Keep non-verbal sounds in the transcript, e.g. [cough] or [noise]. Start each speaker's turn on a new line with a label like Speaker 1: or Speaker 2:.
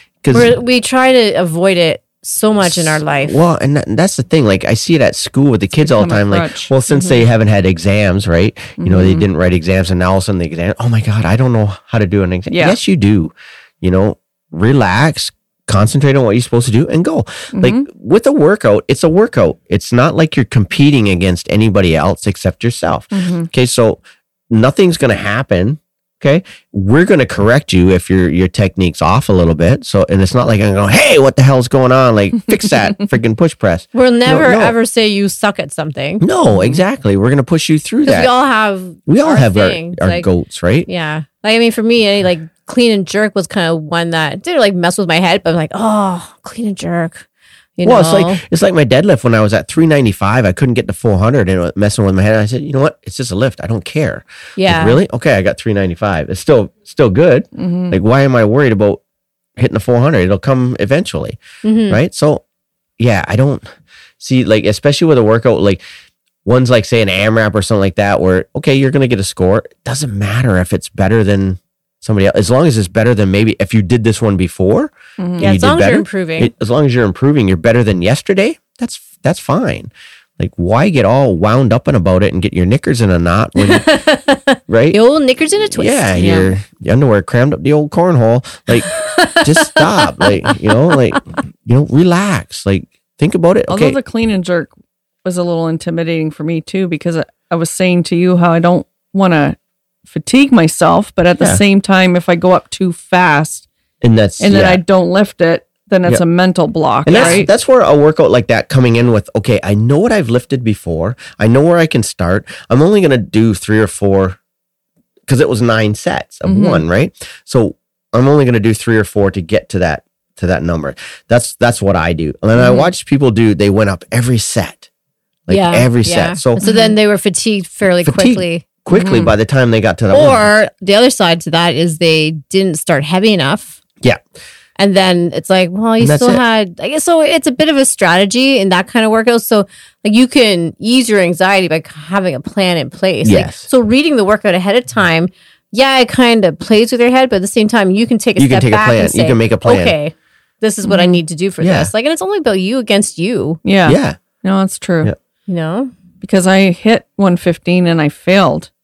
Speaker 1: because
Speaker 2: We're, we try to avoid it so much in our life.
Speaker 1: Well, and that, that's the thing. Like I see it at school with the kids all the
Speaker 3: become a
Speaker 1: time. Like,
Speaker 3: crutch.
Speaker 1: well, since
Speaker 2: Mm-hmm.
Speaker 1: they haven't had exams, right? You know, they didn't write exams, and now all of a sudden the exam. Oh my God, I don't know how to do an exam.
Speaker 3: Yeah.
Speaker 1: Yes, you do. You know, relax, concentrate on what you're supposed to do, and go.
Speaker 3: Mm-hmm.
Speaker 1: Like
Speaker 2: Mm-hmm.
Speaker 1: with a workout, it's a workout. It's not like you're competing against anybody else except yourself.
Speaker 3: Mm-hmm.
Speaker 1: Okay, so nothing's going to happen. Okay, we're going to correct you if your your technique's off a little bit. So, and it's not like I'm going, hey, what the hell's going on? Like,
Speaker 2: [laughs]
Speaker 1: fix that freaking push press.
Speaker 2: we'll never
Speaker 1: no.
Speaker 2: ever say you suck at something.
Speaker 1: No, exactly. We're going to push you through
Speaker 2: Mm-hmm. Because we
Speaker 1: that.
Speaker 2: all have
Speaker 1: We all, have our,
Speaker 2: things,
Speaker 1: our
Speaker 2: like-
Speaker 1: goats, right?
Speaker 2: Yeah. Like I mean for me any like clean and jerk was kind of one that didn't like mess with my head, but I'm like, oh clean and jerk. You
Speaker 1: well,
Speaker 2: know
Speaker 1: it's like it's like my deadlift when I was at 395, I couldn't get to 400 and it was messing with my head. I said, "You know what? It's just a lift. I don't care." Like,
Speaker 2: yeah.
Speaker 1: really? Okay, I got 395. It's still still good.
Speaker 2: Mm.
Speaker 3: Mhm.
Speaker 1: Like why am I worried about hitting the 400? It'll come eventually.
Speaker 2: Mhm.
Speaker 1: right? So, yeah, I don't see like especially with a workout like ones like say an AMRAP or something like that, where okay, you're gonna get a score. It doesn't matter if it's better than somebody else, as long as it's better than maybe if you did this one before.
Speaker 3: Mm-hmm.
Speaker 1: and
Speaker 2: Yeah,
Speaker 1: you
Speaker 2: as
Speaker 1: did
Speaker 2: long as
Speaker 1: better,
Speaker 2: you're improving.
Speaker 1: it- as long as you're improving, you're better than yesterday. That's that's fine. Like, why get all wound up and about it and get your knickers in a knot
Speaker 3: [laughs]
Speaker 1: when
Speaker 2: [laughs]
Speaker 1: right?
Speaker 2: the old knickers in a twist.
Speaker 1: Yeah,
Speaker 3: Yeah.
Speaker 1: your your underwear crammed up the old cornhole.
Speaker 3: [laughs]
Speaker 1: Like, just stop. Like, you know, like, you know, relax. Like, think about it.
Speaker 3: Although
Speaker 1: Okay,
Speaker 3: the clean and jerk was a little intimidating for me too, because I, I was saying to you how I don't want to fatigue myself, but at the
Speaker 1: Yeah.
Speaker 3: same time, if I go up too fast
Speaker 1: and that's
Speaker 3: and then
Speaker 1: yeah.
Speaker 3: I don't lift it, then it's
Speaker 1: Yeah.
Speaker 3: a mental block,
Speaker 1: and that's
Speaker 3: right?
Speaker 1: that's where a workout like that coming in with okay, I know what I've lifted before. I know where I can start. I'm only gonna do three or four because it was nine sets of
Speaker 3: Mhm.
Speaker 1: one, right? So I'm only gonna do three or four to get to that to that number. That's that's what I do. And then I
Speaker 3: Mhm.
Speaker 1: watched people do. They went up every set, like
Speaker 2: Yeah,
Speaker 1: every
Speaker 2: yeah.
Speaker 1: set. So
Speaker 2: So then they were fatigued fairly
Speaker 1: Mm-hmm. Fatigued.
Speaker 2: quickly.
Speaker 1: quickly
Speaker 3: Mhm.
Speaker 1: by the time they got to that one.
Speaker 2: Or the other side to that is they didn't start heavy enough.
Speaker 1: Yeah.
Speaker 2: And then it's like, well, you
Speaker 1: And that's
Speaker 2: still
Speaker 1: it.
Speaker 2: had, I guess, so it's a bit of a strategy in that kind of workout. So, like, you can ease your anxiety by having a plan in place. Like,
Speaker 1: Yes.
Speaker 2: so, reading the workout ahead of time, yeah, it kind of plays with your head, but at the same time, you can take a
Speaker 1: You can
Speaker 2: step
Speaker 1: take a
Speaker 2: back
Speaker 1: plan.
Speaker 2: and
Speaker 1: You
Speaker 2: say,
Speaker 1: can make a plan. Mm-hmm.
Speaker 2: okay, this is what I need to do for
Speaker 1: Yeah.
Speaker 2: this. Like, and it's only about you against you,
Speaker 3: yeah.
Speaker 1: yeah.
Speaker 3: No, it's true.
Speaker 1: Yeah.
Speaker 2: you know?
Speaker 3: Because I hit 115 and I failed.